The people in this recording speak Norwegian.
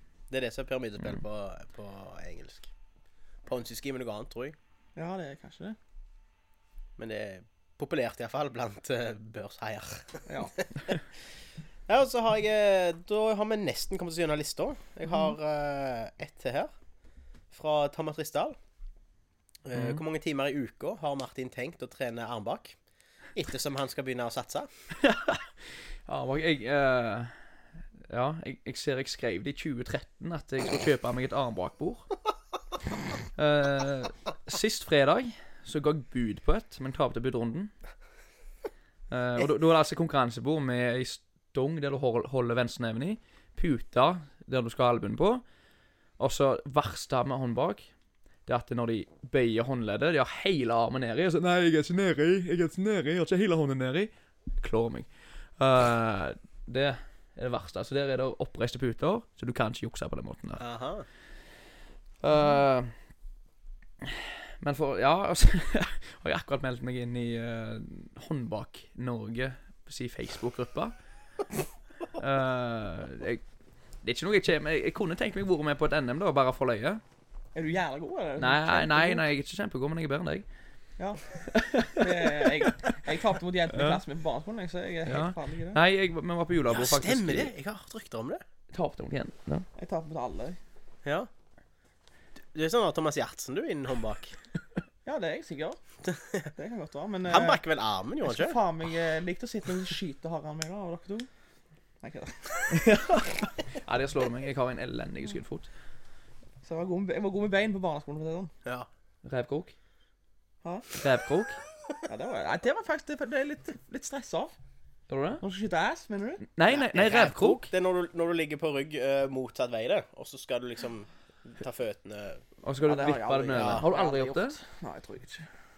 Det er det som er pyramidespill på, på engelsk. Ponzi-ski med noe annet, tror jeg. Ja, det er kanskje det. Men det er populært iallfall blant eh, børshaier. Ja. Ja, og så har jeg eh, Da har vi nesten kommet oss gjennom lista. Jeg har eh, ett til her. Fra Thomas Rissdal. Eh, Mhm. Hvor mange timer i uka har Martin tenkt å trene armbak? Ettersom han skal begynne å satse. Ja, og jeg eh, Ja, jeg, jeg ser jeg skrev det i 2013 at jeg skulle kjøpe meg et armbakbord. Eh, sist fredag så ga jeg bud på et, men tapte budrunden. Eh, og da da er det altså konkurransebord med ei stong der du hol- holder venstreneven i, puta der du skal ha albuen på, og så verste med hånd bak. Det er at når de bøyer håndleddet, de har hele armen nedi. Og så 'Nei, jeg er ikke nedi. Jeg er ikke nedi. Jeg har ikke hele hånden nedi.' Klår meg. Eh, det er det verste. Så der er det oppreiste puter, så du kan ikke jukse på den måten der. Aha. Eh, men for Ja, altså Har jeg akkurat meldt meg inn i eh, Håndbak Norge si Facebook-gruppa. Eh, jeg- det er ikke noe jeg kommer Jeg, jeg kunne tenkt meg å være med på et NM, da, bare for løye. Er du jævla god, eller? Nei, nei, nei, jeg er ikke kjempegod, men jeg er bedre enn deg. Det er- Jeg, jeg tapte mot jentene i Ja. klassen min på barneskolen, jeg, så jeg er Ja. helt farlig i det. Nei, jeg, vi var på Ja, julebord, faktisk. stemmer det! Jeg har hørt rykter om det. Tapte mot igjen. Ja. Jeg tapte mot alle. Ja. Du, du er sånn at Thomas Gjertsen, du, innen håndbak. Ja, det er jeg sikker. Det kan godt være, men eh, Han brakk vel armen, Jeg gjorde skulle han ikke? faen meg eh, likt å sitte og skyte harene mine av dere to. Nei, kødda. ja, der slår du meg. Jeg har en elendig skuddfot. Så jeg var, god med, jeg var god med bein på barneskolen. for å si det sånn. Ja. Revkrok. Hæ? Revkrok. Ja, det var, nei, det var faktisk det, det er litt, litt stress av. Gjør du det? Når du skal skyte ass, mener du? Nei, nei, nei revkrok. Det er når du, når du ligger på rygg eh, motsatt vei, det. Og så skal du liksom ta føttene Og så skal Ja, du det har jeg vippe den aldri- over. ja, Har du jeg har aldri aldri gjort det? Nei, jeg tror jeg ikke.